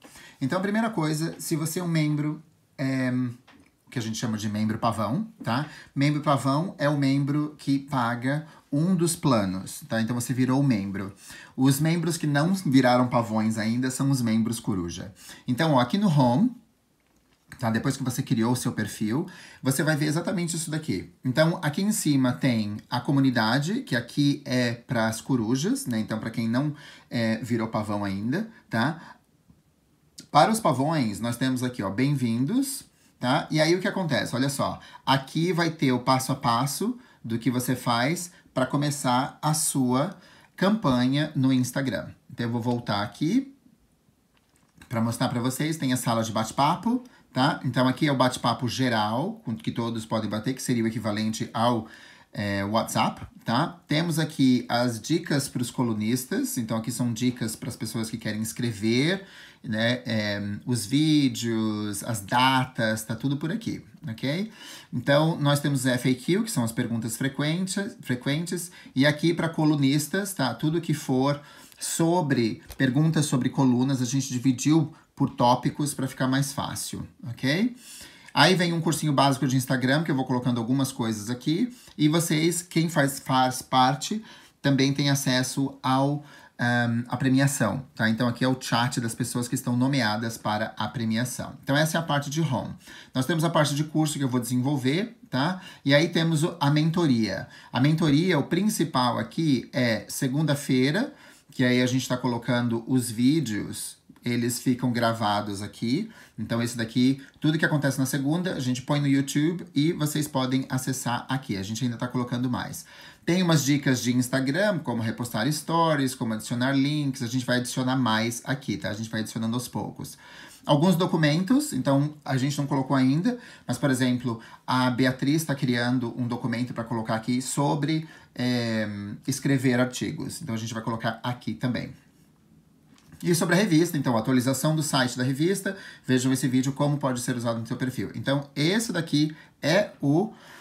Então, a primeira coisa, se você é um membro, é, que a gente chama de membro pavão, tá? Membro pavão é o membro que paga um dos planos, tá? Então você virou membro. Os membros que não viraram pavões ainda são os membros coruja. Então, ó, aqui no Home, tá? Depois que você criou o seu perfil, você vai ver exatamente isso daqui. Então, aqui em cima tem a comunidade, que aqui é para as corujas, né? Então, para quem não é, virou pavão ainda, tá? Para os pavões, nós temos aqui, ó, bem-vindos, tá? E aí o que acontece? Olha só, aqui vai ter o passo a passo do que você faz para começar a sua campanha no Instagram. Então, eu vou voltar aqui para mostrar para vocês. Tem a sala de bate-papo, tá? Então aqui é o bate-papo geral, que todos podem bater, que seria o equivalente ao é, WhatsApp, tá? Temos aqui as dicas para os colunistas, então aqui são dicas para as pessoas que querem escrever, né? É, os vídeos, as datas, tá tudo por aqui, ok? Então nós temos FAQ, que são as perguntas frequentes, frequentes, e aqui para colunistas, tá? Tudo que for sobre perguntas sobre colunas, a gente dividiu por tópicos para ficar mais fácil, ok? Aí vem um cursinho básico de Instagram, que eu vou colocando algumas coisas aqui. E vocês, quem faz, faz parte, também tem acesso ao um, a premiação, tá? Então aqui é o chat das pessoas que estão nomeadas para a premiação. Então essa é a parte de home. Nós temos a parte de curso que eu vou desenvolver, tá? E aí temos a mentoria. A mentoria, o principal aqui é segunda-feira, que aí a gente está colocando os vídeos eles ficam gravados aqui. Então, esse daqui, tudo que acontece na segunda, a gente põe no YouTube e vocês podem acessar aqui. A gente ainda está colocando mais. Tem umas dicas de Instagram, como repostar stories, como adicionar links. A gente vai adicionar mais aqui, tá? A gente vai adicionando aos poucos. Alguns documentos, então a gente não colocou ainda, mas, por exemplo, a Beatriz está criando um documento para colocar aqui sobre é, escrever artigos. Então, a gente vai colocar aqui também. E sobre a revista, então, atualização do site da revista, vejam esse vídeo como pode ser usado no seu perfil. Então, esse daqui é o